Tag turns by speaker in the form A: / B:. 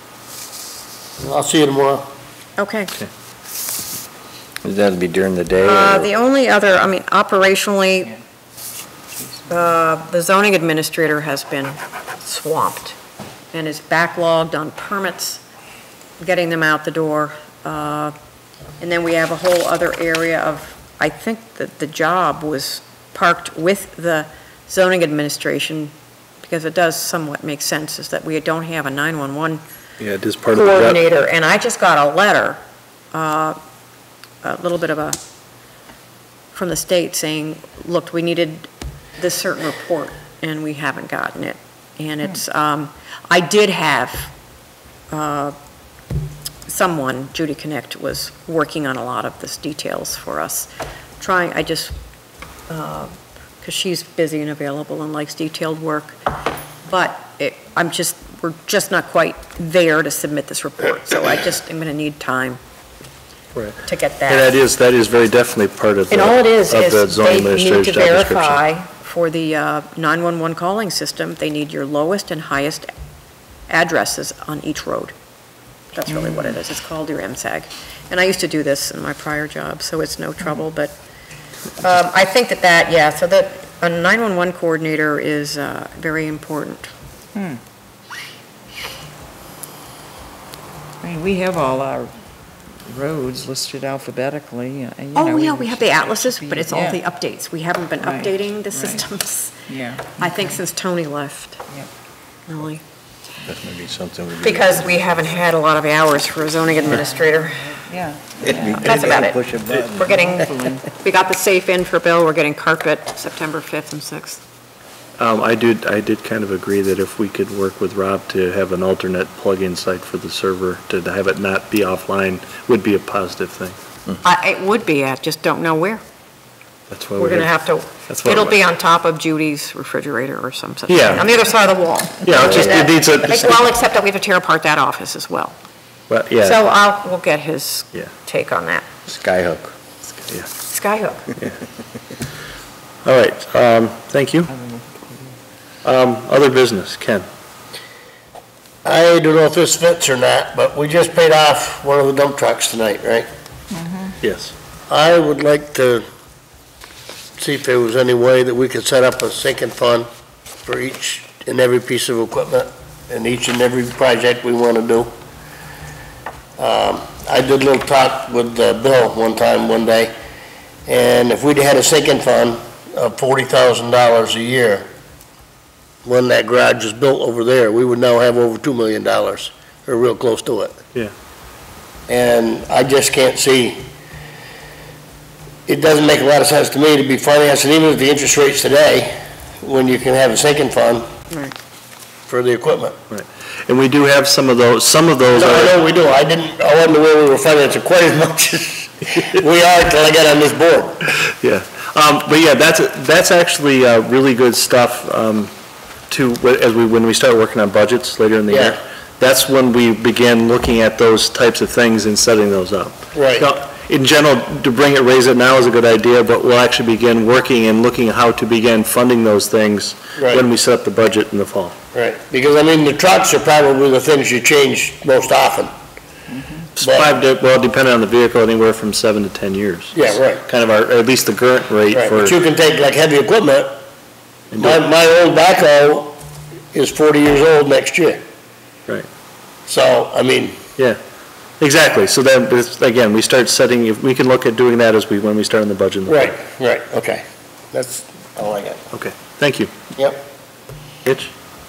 A: I'll see you tomorrow.
B: Okay.
C: That'd be during the day?
B: Uh,
C: or-
B: The only other, I mean, operationally, uh, the zoning administrator has been swamped and is backlogged on permits, getting them out the door. Uh, And then we have a whole other area of, I think that the job was parked with the zoning administration, because it does somewhat make sense, is that we don't have a 911
D: Yeah, it is part of the rep.
B: coordinator, and I just got a letter, uh, a little bit of a, from the state saying, look, we needed this certain report, and we haven't gotten it. And it's, um, I did have uh, someone, Judy Connect, was working on a lot of this details for us, trying, I just, because she's busy and available and likes detailed work, but it, I'm just, we're just not quite there to submit this report, so I just, I'm going to need time
D: Right.
B: to get
D: And that
B: that.
D: is, that is very definitely part of the,
B: And all it is,
D: of the
B: is
D: zoning
B: they need
D: administrator's
B: to
D: job description.
B: verify for the uh, 911 calling system, they need your lowest and highest addresses on each road. That's really what it is, it's called your MSAG. And I used to do this in my prior job, so it's no trouble, but um, I think that that, yeah, so that, a 911 coordinator is uh, very important.
E: I mean, we have all our roads listed alphabetically, and, you know.
B: Oh, yeah, we have the atlases, but it's all
E: Yeah.
B: the updates. We haven't been
E: Right,
B: updating the
E: right.
B: systems,
E: Yeah.
B: I think, since Tony left.
E: Yep.
B: Really.
C: That may be something we'd be-
B: Because we haven't had a lot of hours for a zoning administrator.
E: Yeah.
B: That's about it.
C: Push a button.
B: We're getting, we got the safe in for Bill, we're getting carpet September 5th and 6th.
D: Um, I did, I did kind of agree that if we could work with Rob to have an alternate plug-in site for the server, to have it not be offline, would be a positive thing.
B: I- It would be, I just don't know where.
D: That's why
B: We're going to have to,
D: Oh, That's why
B: it'll
D: we're-
B: be on top of Judy's refrigerator or some such.
D: Yeah.
B: thing, On the other side of the wall.
D: Yeah, it just, it needs a,
B: Like, Well, except that we have to tear apart that office as well.
D: but,
B: So
D: yeah,
B: I'll, we'll get his
D: Yeah.
B: take on that.
C: Skyhook.
B: Skyhook.
D: all right, um, thank you. Um, other business, Ken?
A: I don't know if this fits or not, but we just paid off one of the dump trucks tonight, right?
D: Yes.
A: I would like to see if there was any way that we could set up a sinking fund for each and every piece of equipment and each and every project we want to do. Um, I did a little talk with uh, Bill one time, one day, and if we'd had a sinking fund of forty thousand dollars a year, when that garage was built over there, we would now have over two million dollars, or real close to it.
D: Yeah.
A: And I just can't see it doesn't make a lot of sense to me to be financing, even at the interest rates today, when you can have a sinking fund
B: Right.
A: for the equipment.
D: And we do have some of those, some of those
A: No,
D: are.
A: I know we do, I didn't, I wasn't aware we were financing quite as much as we are till I got on this board.
D: Um, But yeah, that's, that's actually uh, really good stuff um, to, as we, when we start working on budgets later in the
A: Yeah.
D: year. That's when we begin looking at those types of things and setting those up. Now, In general, to bring it, raise it now is a good idea, but we'll actually begin working and looking how to begin funding those things when
A: Right,
D: we set up the budget in the fall.
A: right, because I mean, the trucks are probably the things you change most often.
D: It's Five, to- well, depending on the vehicle, anywhere from seven to 10 years.
A: Yeah, right.
D: Kind of our, at least the current rate
A: Right,
D: for.
A: but you can take like heavy equipment, my, my old backhoe is forty years old next year.
D: Right.
A: So, I mean,
D: Exactly, so then, this- again, we start setting, if we can look at doing that as we, when we start on the budget. in the fall.
A: right, right, okay, that's all I got.
D: Thank you.
A: Yep.
D: Itch?